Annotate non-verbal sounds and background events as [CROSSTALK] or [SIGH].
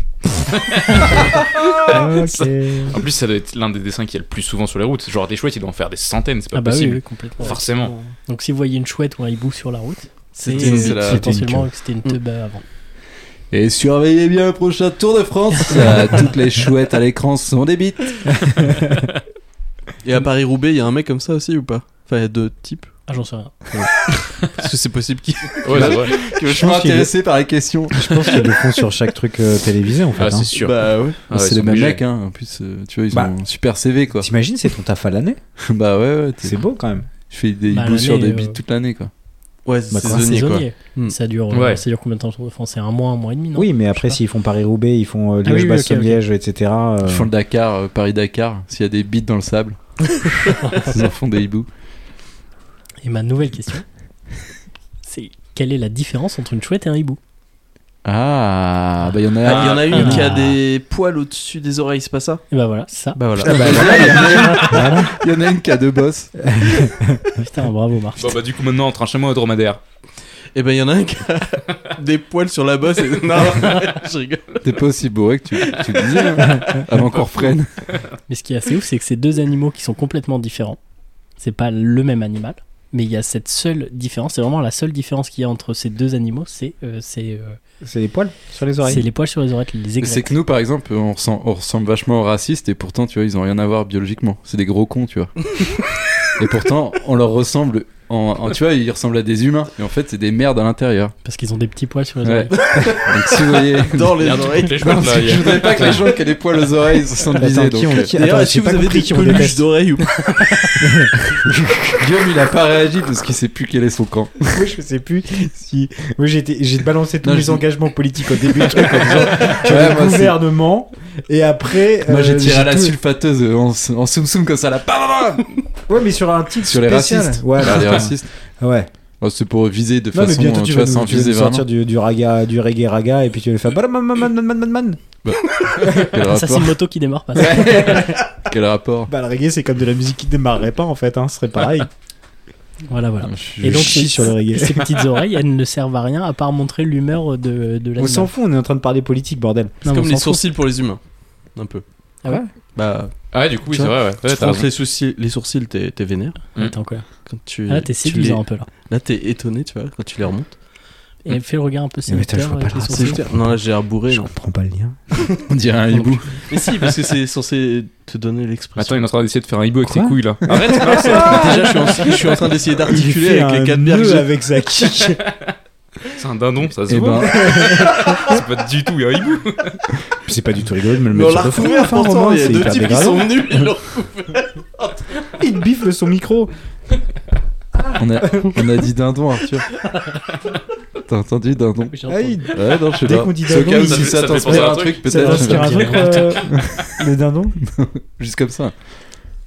[LAUGHS] en plus, ça doit être l'un des dessins qu'il y a le plus souvent sur les routes. Genre des chouettes, il doit en faire des centaines, c'est pas ah bah oui, possible. oui, complètement. Forcément. Donc si vous voyez une chouette ou un hibou sur la route, c'est C'était- c'est la- potentiellement que c'était une teub avant. Et surveillez bien le prochain Tour de France. Euh, toutes les chouettes à l'écran sont des bites. Mm. Et à Paris-Roubaix, il y a un mec comme ça aussi ou pas Enfin, il y a deux types. Ah j'en sais rien. Parce que c'est possible qu'il. Ouais, c'est vrai. [LAUGHS] Je suis pense qu'il est- intéressé par les questions. Je pense qu'ils le font sur chaque truc euh, télévisé en fait. Ah, hein. c'est sûr. Bah ouais. Ah ouais, c'est les ils sont mêmes obligés. mecs, hein. En plus, euh, tu vois, ils Bah. ont un super CV, quoi. T'imagines, c'est ton taf à l'année [LAUGHS] bah ouais, ouais. t'es- C'est beau quand même. Je fais des Bah, hiboux sur l'année, des euh, bites toute l'année, quoi. Ouais, Bah, quoi, saisonnier quoi. Hmm. Ça dure, euh, Ouais. ça dure combien de temps le Tour de France C'est un mois, un mois et demi, non oui, mais Je après, sais s'ils font Paris-Roubaix, ils font euh, Ah oui, oui, Liège-Bastogne-Liège, etc. euh, Ils font le Dakar, euh, Paris-Dakar. S'il y a des bites dans le sable, ils en font des hiboux. pas. Et ma nouvelle question, c'est quelle est la différence entre une chouette et un hibou Ah, bah il y en a. Ah, Il y en a une Ah. qui a des poils au-dessus des oreilles, c'est pas ça Et bah voilà, [LAUGHS] c'est ça. Bah voilà. Ah bah, [LAUGHS] voilà. Il y en a une qui a deux bosses. Putain, bravo Marc. Bon, bah, du coup, maintenant, entre un chameau et un dromadaire. Et ben il y en a un qui [LAUGHS] a des poils sur la bosse. Et... Non, [LAUGHS] je rigole. T'es pas aussi bourré que tu, tu le disais hein, avant qu'on reprenne. Mais ce qui est assez ouf, c'est que ces deux animaux qui sont complètement différents, c'est pas le même animal, mais il y a cette seule différence, c'est vraiment la seule différence qu'il y a entre ces deux animaux, c'est euh, c'est, euh, C'est les poils sur les c'est oreilles. les poils sur les oreilles, les Mais C'est exacts. que nous, par exemple, on ressemble, on ressemble vachement aux racistes et pourtant, tu vois, ils ont rien à voir biologiquement. C'est des gros cons, tu [LAUGHS] vois. et pourtant, on leur ressemble. En, en- tu vois, ils ressemblent à des humains. Et en fait, c'est des merdes à l'intérieur. Parce qu'ils ont des petits poils sur les Ouais. oreilles. Donc, si vous [LAUGHS] voyez. Dans les Il y a un truc oreilles. avec les Non, chouettes, parce là. que il y je a- voudrais pas que les gens qui ont des poils aux oreilles se sentent visés. Attends, qui donc, on- euh, qui- D'ailleurs, attends, est-ce j'ai que vous pas avez compris des qui on peluches déteste. d'oreilles ou Guillaume, il a pas réagi parce qu'il sait plus quel est son camp. Moi, je sais plus si. Moi, j'étais- j'ai balancé tous Non, mes je- engagements politiques au début du truc en disant tu Ouais, as le moi aussi. gouvernement et après. Moi, euh, j'ai tiré à la tout- sulfateuse en, en soum-soum comme ça, là. Bah, Pam, pam, pam Ouais, mais sur un titre Sur les spécial. racistes. Ouais, Sur les putain. racistes. Ouais. Oh, c'est pour viser de Non, mais façon, bientôt, euh, tu tu vas vois, nous, sans tu vas viser nous sortir vraiment. du, Ah, du raga, du reggae raga et puis tu vas faire. Balamamanmanmanman. Quel Ah, ça, c'est rapport une moto qui démarre pas. Quel rapport Bah, le reggae, c'est comme de la musique qui démarrerait pas en fait, hein, ce serait pareil. Voilà, voilà. Je suis- Et donc, chie ces- sur le reggae. ces [LAUGHS] petites oreilles, elles ne servent à rien à part montrer l'humeur de, de On l'animal. s'en fout, on est en train de parler politique, bordel. Non, C'est mais on comme les s'en fout. sourcils pour les humains. Un peu. Ah ouais Bah, Ah, ouais, du coup, oui, c'est vrai, ouais. tu Ouais, t'as fronces raison. les, sourcils, les sourcils, t'es t'es vénère. Attends, quoi. Quand tu, Ah, là, t'es tu séduisant un les- peu là. Là, t'es étonné, tu vois, quand tu les remontes. Et fais le regard un peu Mais attends, je séducteur. vois pas avec le les rapport. sourcils. Non, là, j'ai un bourré. Je là. comprends pas le lien. On dirait un hibou. Mais si, parce [LAUGHS] que c'est censé te donner Attends, l'expression. il est en train d'essayer de faire un hibou avec ses Quoi couilles, là. Arrête Bah, Déjà, je suis, en, je suis en train d'essayer Il fait d'articuler avec un les quatre bières que nœud j'ai. avec sa kick. C'est un dindon, ça se [LAUGHS] Eh voit. ben, [LAUGHS] C'est pas du tout un hibou. c'est pas du tout rigolo de me le Mais on mettre l'a sur le front. recouvert enfin, Romain, pourtant, il y a c'est deux hyper types qui dégradant. sont venus. ils l'ont- Il biffe son micro. on a, on a dit dindon, [LAUGHS] Arthur. T'as entendu dindon J'ai Ah, entendu. il- Ouais, non, je sais Dès pas. qu'on dit C'est au dindon, cas où ça si fait- ça ça fait penser t'inspire à un un truc, truc. Ça peut-être. je sais t'inspire pas. un truc, euh, le dindon Juste comme ça.